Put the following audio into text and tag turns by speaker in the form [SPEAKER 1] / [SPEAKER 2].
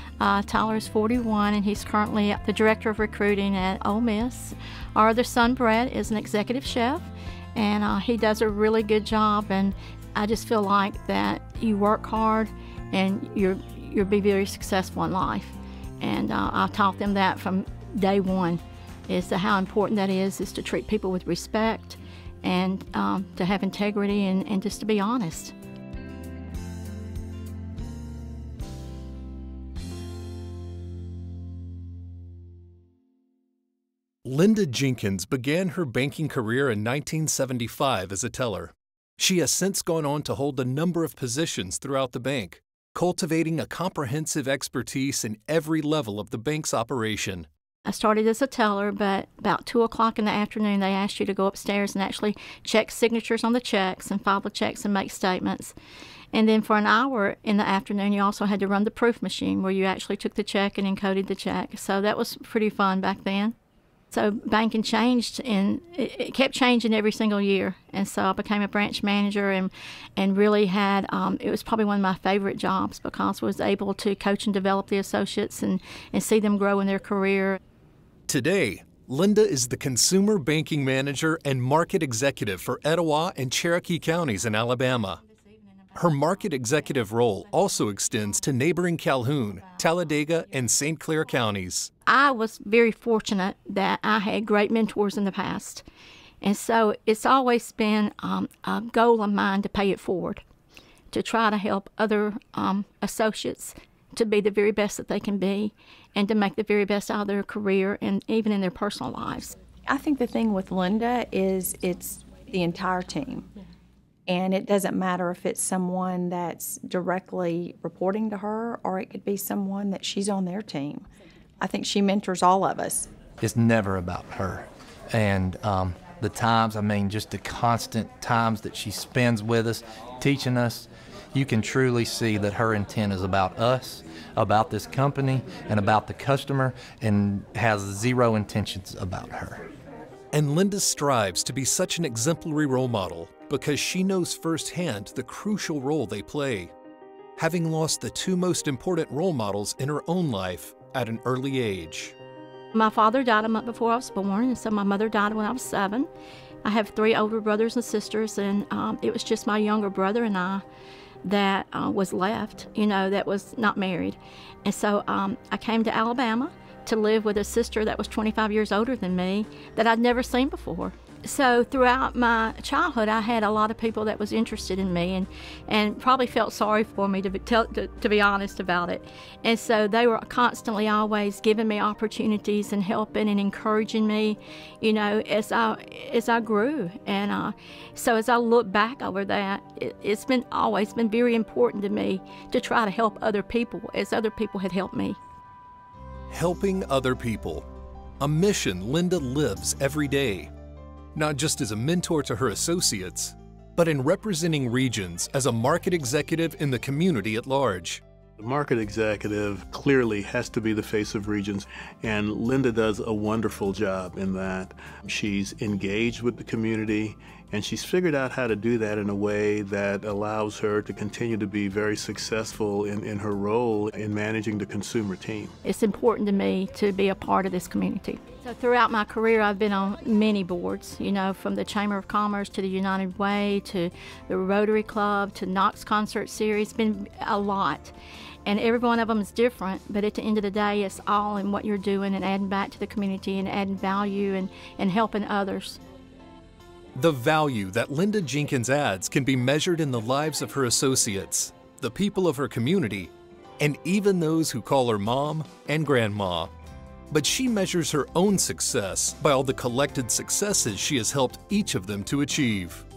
[SPEAKER 1] Uh, Tyler is 41 and he's currently the director of recruiting at Ole Miss. Our other son, Brett, is an executive chef and uh, he does a really good job. And I just feel like that you work hard and you're, you'll be very successful in life. And uh, I've taught them that from day one is to how important that is, is to treat people with respect and um, to have integrity and, and just to be honest.
[SPEAKER 2] Linda Jenkins began her banking career in 1975 as a teller. She has since gone on to hold a number of positions throughout the bank, cultivating a comprehensive expertise in every level of the bank's operation.
[SPEAKER 1] I started as a teller, but about 2 o'clock in the afternoon, they asked you to go upstairs and actually check signatures on the checks and file the checks and make statements. And then for an hour in the afternoon, you also had to run the proof machine where you actually took the check and encoded the check. So that was pretty fun back then. So banking changed and it kept changing every single year. And so I became a branch manager and, and really had, um, it was probably one of my favorite jobs because I was able to coach and develop the associates and, and see them grow in their career.
[SPEAKER 2] Today, Linda is the consumer banking manager and market executive for Etowah and Cherokee counties in Alabama. Her market executive role also extends to neighboring Calhoun, Talladega, and St. Clair counties.
[SPEAKER 1] I was very fortunate that I had great mentors in the past. And so it's always been um, a goal of mine to pay it forward, to try to help other um, associates to be the very best that they can be and to make the very best out of their career and even in their personal lives.
[SPEAKER 3] I think the thing with Linda is it's the entire team. And it doesn't matter if it's someone that's directly reporting to her or it could be someone that she's on their team. I think she mentors all of us.
[SPEAKER 4] It's never about her. And um, the times, I mean, just the constant times that she spends with us, teaching us, you can truly see that her intent is about us, about this company, and about the customer, and has zero intentions about her.
[SPEAKER 2] And Linda strives to be such an exemplary role model because she knows firsthand the crucial role they play, having lost the two most important role models in her own life at an early age.
[SPEAKER 1] My father died a month before I was born, and so my mother died when I was seven. I have three older brothers and sisters, and um, it was just my younger brother and I that uh, was left, you know, that was not married. And so um, I came to Alabama to live with a sister that was 25 years older than me that I'd never seen before so throughout my childhood, I had a lot of people that was interested in me and, and probably felt sorry for me to be, to, to be honest about it. And so they were constantly always giving me opportunities and helping and encouraging me, you know, as I as I grew. And uh, so as I look back over that, it, it's been always been very important to me to try to help other people as other people had helped me.
[SPEAKER 2] Helping other people, a mission Linda lives every day not just as a mentor to her associates, but in representing Regions as a market executive in the community at large.
[SPEAKER 5] The market executive clearly has to be the face of Regions, and Linda does a wonderful job in that. She's engaged with the community, and she's figured out how to do that in a way that allows her to continue to be very successful in, in her role in managing the consumer team.
[SPEAKER 1] It's important to me to be a part of this community. So throughout my career, I've been on many boards, you know, from the Chamber of Commerce to the United Way to the Rotary Club to Knox Concert Series, been a lot and every one of them is different but at the end of the day it's all in what you're doing and adding back to the community and adding value and, and helping others
[SPEAKER 2] the value that linda jenkins adds can be measured in the lives of her associates the people of her community and even those who call her mom and grandma but she measures her own success by all the collected successes she has helped each of them to achieve